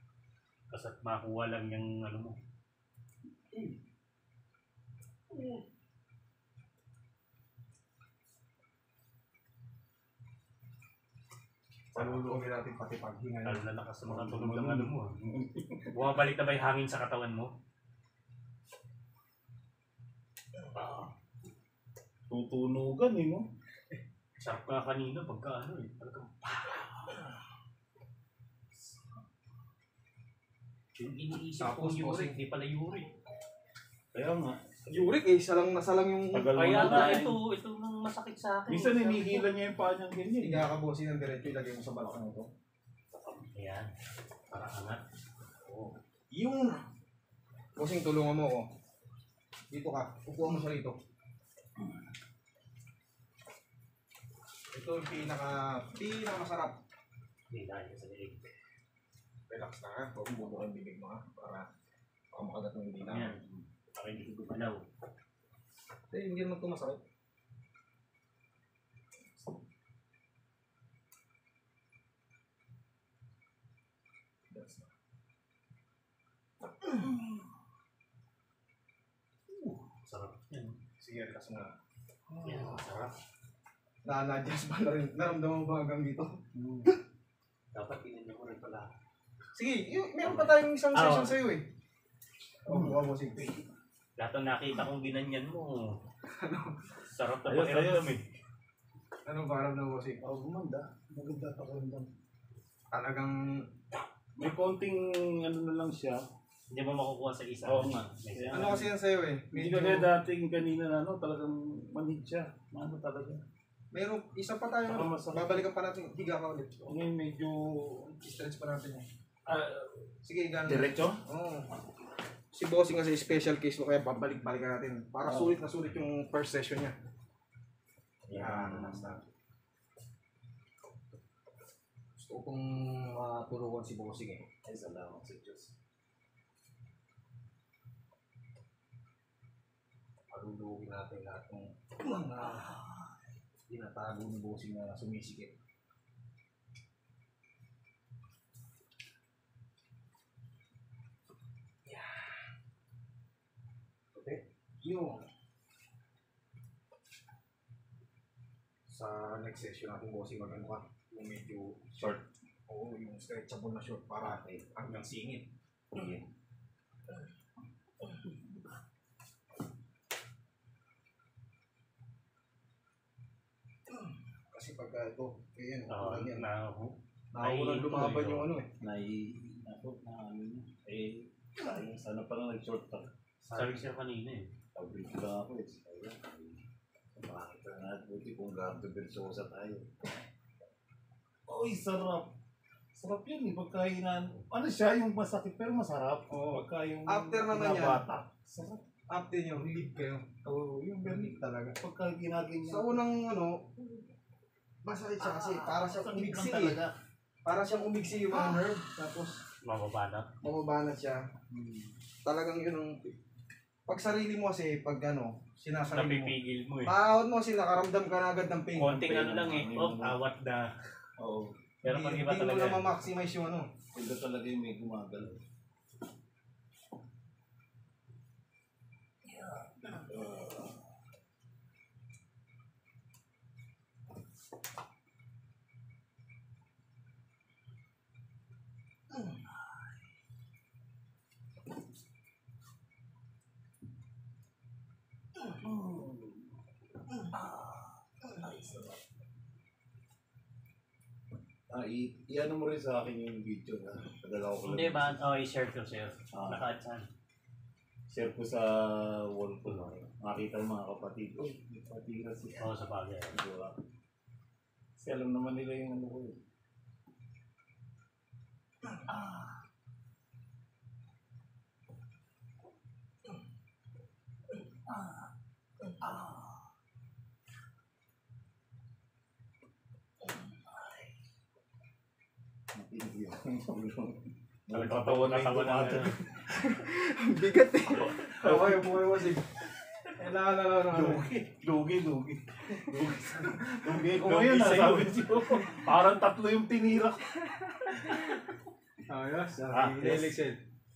Kasi at makuha lang yung ano mo. Paluluokin natin pati paghinga Lalo na lakas sa mga tunog ng ano mo. ah. Bumabalik na ba yung hangin sa katawan mo? Ah. Tutunugan eh, no? Sarap nga kanina pagka ano eh. Talagang Yung iniisip Tapos, kong bossing. uric, di pala uric. Kaya nga. Uric eh, isa lang nasa lang yung... Tagal mo Kaya na nga, ito, ito nang masakit sa akin. Minsan Sabi ko, hinihilan niya yung paa niyang ganyan. Higa ka bossing ng diretso, ilagay mo sa balakang ito. Ayan, para angat. Oo. Yung... Bossing, tulungan mo ako. Dito ka, upuan mo siya rito. Ito yung pinaka... pinaka masarap. Hindi dahil sa liig. Relax na ha, huwag mo bubukan bibig mo ha, para baka makagat mo hindi na. Ayan. Hindi ko gumalaw. Eh, hindi naman ito masakit. That's na. Sarap yan. Sige, relax mo na. Yan, sarap. Na-adjust ba na rin? Naramdaman mo ba hanggang dito? Dapat inan ko rin pala. Sige, yung, meron pa tayong isang Ah, session oh. sa'yo eh. Oh, buka mo sige. Lahat ng nakita kong ginanyan mo. Sarap na Ayos, pakiramdam eh. Anong parang na mo sige? Oh, gumanda. Maganda pa karamdam. Talagang May konting ano na lang siya. Hindi mo makukuha sa isa. Oo nga. May- Ano kasi yan sa'yo eh? Hindi Medyo, ka kaya dating kanina na ano, talagang manhid siya. Ano talaga. meron, isa pa tayo. Saka masarap. Babalikan pa natin. Higa ka ulit. Ngayon medyo... Stretch pa natin yan. Ah, Sige, ganun. diretso? Oo. Si Bossing kasi special case mo kaya babalik-balikan natin. Para Oo. sulit na sulit yung first session niya. Yan, basta. Gusto kong uh, turuan si Bossing eh. Ay, salamat sa Diyos. Paluluhin natin lahat ng mga tinatago ni Bossing na sumisikip. Okay. Yung sa next session natin bossing mag ano ka yung medyo short oo yung stretchable na short para hanggang singit okay. kasi pagka ito kaya yan Oo, kulang yan na, nakulang Ay, lumaban ito, yung ano eh Nai... Ako, na ano. Eh, sayang. Sana pala nag-short pa. sabi siya kanina eh. Pag-brief lang ako eh. Sayang. Bakit na nga, buti kung gato bersosa tayo. Uy, sarap. Sarap yun eh, pagkainan. Ano siya, yung masakit pero masarap. Oo. Pagka yung After naman yan. Sarap. after nyo relieve kayo Oo, yung relieve talaga Pagka ginagin sa unang ano masakit siya kasi para siyang Sakit umigsi lang eh. talaga. para siyang umigsi yung mga nerve tapos Mababa na. mababanat siya Hmm. talagang yun ang pag sarili mo kasi pag ano sinasarili mo Napipigil mo eh. Maahon mo kasi nakaramdam ka na agad ng pain. Konting pain ano lang eh. Oh, awat na. Oo. Pero pag Hindi iba hindi mo talaga. na ma-maximize yung ano. Ito talaga yung may gumagal. Ah, i- i-ano mo rin sa akin yung video na padala ko lang. Hindi ba? Oh, i-share ko sa'yo. Ah. Naka-add saan? Share ko sa wall ko lang. Makita ng mga kapatid. Uy, may patira si Oo, sa bagay. Diba? Kasi alam naman nila yung ano ko eh. Matindi yung ulo. Nagtatawa na Nagtatawa na tumatak. Bigat eh. Okay, buhay mo sig. Kailangan na lang ng. Lugi, lugi, lugi. Lugi. Lugi sa'yo. Parang tatlo yung tinira ko. Ayos. Ah, Ah, yes. Excel.